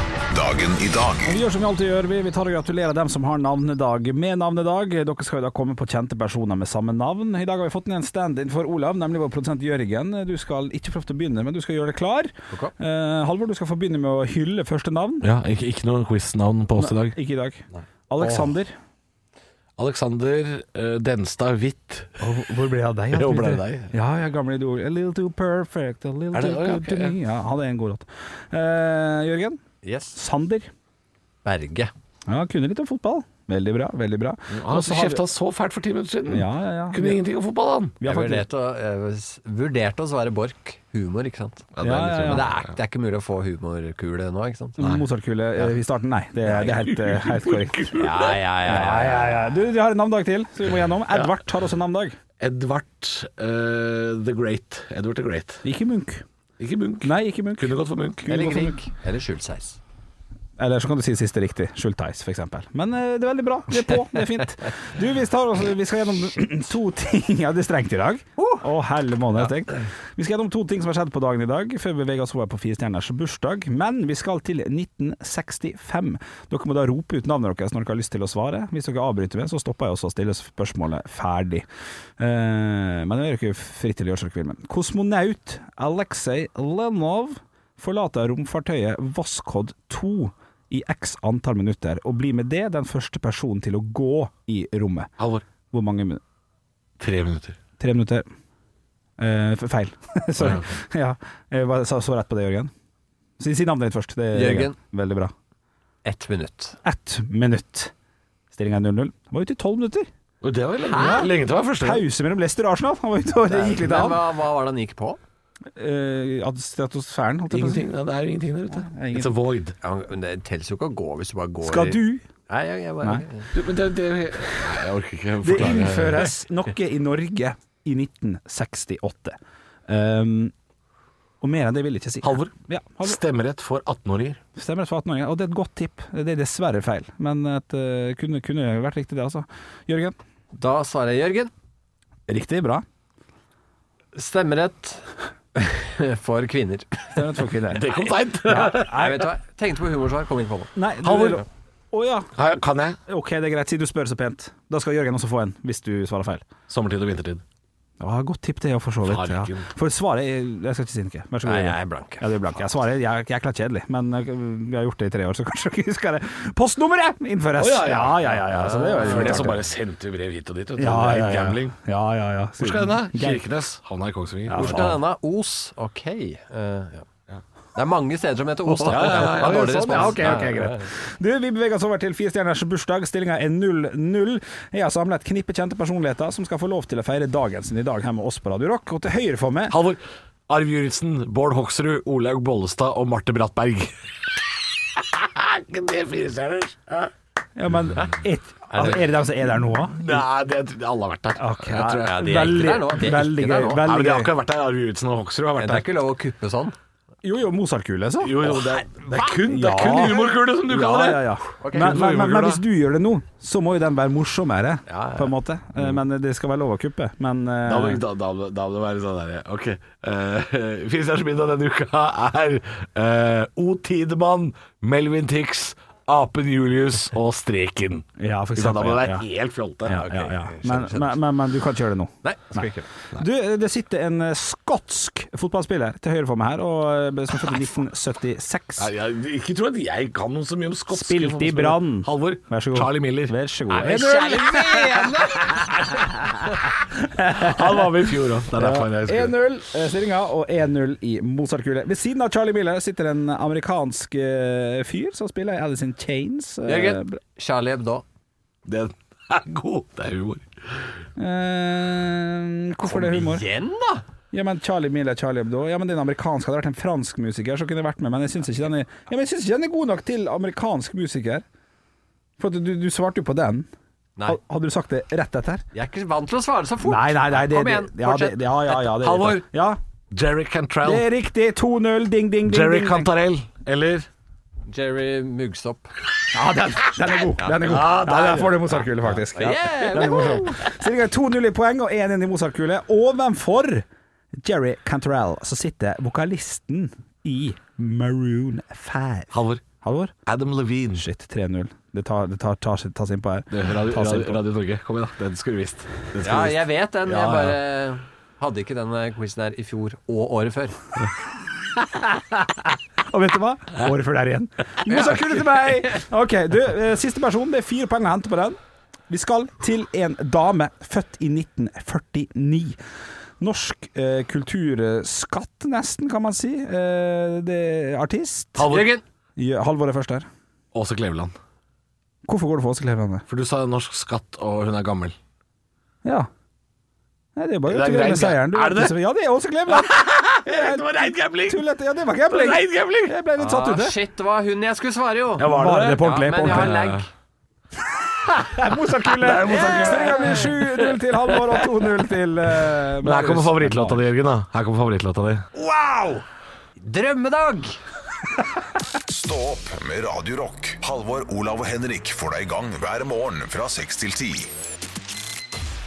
Dagen i dag. Vi gjør som vi alltid gjør. Vi, vi tar og gratulerer dem som har navnedag med navnedag. Dere skal jo da komme på kjente personer med samme navn. I dag har vi fått ned en stand-in for Olav, nemlig vår produsent Jørgen. Du skal ikke få lov til å begynne, men du skal gjøre deg klar. Eh, Halvor, du skal få begynne med å hylle første navn. Ja, ikke, ikke noe quiz-navn på oss i dag. Ikke i dag. Alexander. Alexander eh, Denstad Hvitt. hvor ble det av deg? ja? Hvor ble det av deg? Ja, ja, gamle idol. A little too perfect, a little Er det- too Å, ja, good to ok, ja. me. Ja, han er en god låt. Eh, Jørgen. Yes. Sander. Berge. Ja, kunne litt om fotball. Veldig bra, veldig bra. Mm, Han Og så har vi- kjefta så fælt for ti minutter siden. Ja, ja, ja. Kunne ingenting om fotball, han. Vi har fått- Jeg vurderte å, jeg s- vurderte å svare Borch. Humor, ikke sant. det er litt Ja, ja, ja. Men det er, det er ikke mulig å få humorkule nå, ikke sant. Mozartkule eh, i starten, nei. Det, er- det er helt, eh, helt korrekt. Ja, ja, ja, ja, Ja, ja. ja, ja. Du, vi har en navndag til, så vi må gjennom. Edvard har også navndag. Edvard eh, the Great. Edward the Great. Ikke Munch. Ikke Munch. Nei, ikke Munch. Kunne gått for Munch. Eller Grieg. Eller Skjulseis. Eller så kan du si siste riktig. Schultheis, for eksempel. Men eh, det er veldig bra. Det er på, det er fint. Du, vi, tar oss, vi skal gjennom to ting Ja, det er strengt i dag. Å, helle måned, tenk. Vi skal gjennom to ting som har skjedd på dagen i dag, før vi beveger oss over på Fire stjerners bursdag. Men vi skal til 1965. Dere må da rope ut navnet deres når dere har lyst til å svare. Hvis dere avbryter meg, så stopper jeg også å stille spørsmålet ferdig. Eh, men det er dere fritt til å gjøre som dere vil med. Kosmonaut Aleksej Lenov forlater romfartøyet Voskod 2 i x antall minutter, og blir med det den første personen til å gå i rommet. Halvor. Hvor mange minutter? Tre minutter. Tre minutter. Eh, f- feil. Sorry. Ja, jeg var, sa så rett på det, Jørgen. Si, si navnet ditt først. Det er Jørgen. Veldig bra. Ett minutt. Ett minutt. Stillinga er 0-0. Han var ute i tolv minutter. Og det var lenge, lenge til å være første. Pause mellom Leicester og Arsenal. Han var ute og det gikk litt Men av. hva, hva var det han gikk på? Eh, at stratosfæren, holdt jeg på å si. Ingenting. Ja, det er jo ingenting der ute. ingen- It's a void. Ja, men det teller jo ikke å gå hvis du bare går Skal i- du Nei, jeg, jeg bare Du, men det, det Nei, Jeg orker ikke å Det forklare. innføres noe i Norge i 1968. Um, og mer enn det vil jeg ikke si. Halvor. Ja, Halvor. Stemmerett for 18-åringer. Stemmer det for 18-åringer. Og det er et godt tipp. Det er dessverre feil, men et, eh, kunne, kunne vært riktig det, altså. Jørgen? Da svarer jeg Jørgen. Riktig, bra. Stemmerett for kvinner. Stemmer det for kvinner. Det kom seint! Nei, vet du hva. Tenkte på humorsvar, kom ikke på noe. Nei, det- Halvor. Å ja. Kan jeg? Ok, det er greit. Siden du spør så pent. Da skal Jørgen også få en, hvis du svarer feil. Sommertid og vintertid. Ja, godt tipp det, ja, for så vidt. Ja. Farken. For svaret er- Jeg skal ikke si noe. Vær så god. Nei, Jørgen. jeg er blank. Ja, du er blank. Jeg svarer jeg er jækla kjedelig, men øh, vi har gjort det i tre år, så kanskje dere husker det. Postnummeret innføres! Å, ja, ja. ja, ja, ja, Så det er jo For det som bare sendte brev hit og dit. Vet du. ja, Det er ja, ja. Gambling. Ja, ja, ja. Hvor skal den, da? Kirkenes. Havna i Kongsvinger. Hvor skal denne? Os. Ok. Eh, ja. Det er mange steder som heter Ost. da. Det er dårlig respons. Ja, ok, ok, greit. Du, vi beveger oss over til firestjerners bursdag. Stillinga er 0-0. Jeg har samla et knippe kjente personligheter som skal få lov til å feire dagen sin i dag her med oss på Radio Rock. Og til høyre for meg Halvor. Arv Juritzen, Bård Hoksrud, Olaug Bollestad og Marte Brattberg. ja, men, et, altså, Er det dem som er der nå, da? Nei, det, alle har vært der. Ok. Jeg tror, ja, de er veldig, der nå. De er veldig ikke gøy. der nå. Nei, men Veldig de har gøy. ikke vært der. Arv Juritzen og Hoksrud har Det vært er der. ikke lov å kuppe sånn. Jo, jo, Mozart-kule, så. Jo, jo, det, er- det er kun, det er kun Ja. humorkule, som du Ja, kaller det. ja, ja. Men, men, men, men hvis du gjør det nå, så må jo den være morsommere, Ja, ja. på en måte. Eh, Men det skal være lov å kuppe. Men Mm. eh, Da må, da, da, må- da må det være sånn derre Ok. Uh, Firestjerners middag denne uka er eh, O. Tidemann, Melvin Tix, Apen Julius og Streken. Ja, for Ikke sant? Da må det eksempel, være helt fjolte. ja, Ok, ja, ja. skjønner, Men, skjønner. men, men, men du kan ikke gjøre det nå. Nei, skal vi ikke. Du, det sitter en eh, skotsk fotballspiller til høyre for meg her, og, eh, som er født i 1976. Nei, jeg, ikke tro at jeg kan noe så mye om skotsk Spilt i Brann. Halvor. Vær så god. Charlie Miller. Vær så god. Nei, kjærlig mene! Han var med i fjor òg. Det er derfor jeg husker det. 1-0 eh, stillinga og 1-0 i Mozart-kule. Ved siden av Charlie Miller sitter en amerikansk eh, fyr som spiller i Alice in Chains. eh, Jørgen. bra- Charlie Hebdo. Den er god. Det er humor. Eh, hvorfor det humor? Igjen, da! Ja, men Charlie Miller, Charlie Hebdo Ja, men det er en amerikansk Hadde det vært en fransk musiker, så kunne det vært med, men jeg syns ikke den er Ja, men jeg synes ikke den er god nok til amerikansk musiker. For at du, du svarte jo på den. Nei, Ha- Hadde du sagt det rett etter? jeg er ikke vant til å svare så fort. Nei, nei, nei. Det, Kom igjen, det, ja, det, fortsett. ja, ja, ja, det er Halvor. riktig. Ja, Jerry Cantrell. det er riktig. 2-0. Ding, ding, ding. Jerry ding, ding. Cantarell. Eller Jerry Muggsopp. Ja, den, den er god. Den er god. Ja, Ja, der. der får du Mozart-kule, faktisk. Ja. Yeah, Den er morsom. Stillinga er 2-0 i poeng og 1-1 i Mozart-kule. Ovenfor Jerry Cantrell så sitter vokalisten i Maroon 5. Halvor. Halvor? Adam Levine. Shit, 3-0. Det tar, det tar, tar, tas innpå her. Det er Radio, Tas radio, innpå. radio Norge, kom igjen, da. Den skulle du visst. Den Ja, skulle du visst. jeg vet den. Ja, Jeg bare hadde ikke den eh, quizen her i fjor og året før. Og vet du hva? Året før der igjen. Mozart-kule til meg! Ok, du, eh, siste person. Det er fire poeng å hente på den. Vi skal til en dame født i 1949. Norsk eh, kulturskatt, nesten, kan man si. Eh, det er artist. Halvor. Jørgen! Ja, Halvor er først her. Åse Kleveland. Hvorfor går du for Åse Kleveland? For du sa norsk skatt, og hun er gammel. Ja. Nei, det er bare Det å er tulle med greit, seieren. Du ja. Er det vet ikke- Ja, det er Åse Kleveland. Det var rein gambling! Tullete. Ja, det var gambling. Rein gambling! Jeg ble litt satt Ah, ut, jeg. shit, det var hun jeg skulle svare, jo! var det det? på ordentlig? Ja, på men jeg har ordentlig. lag. Mozart-kule. Stillinga blir 7-0 til Halvor og 2-0 til eh, Men her kommer Marius. favorittlåta di, Jørgen. da Her kommer favorittlåta di. Drømmedag! Stå opp med Radio Rock. Halvor, Olav og Henrik får deg i gang hver morgen fra 6 til 10.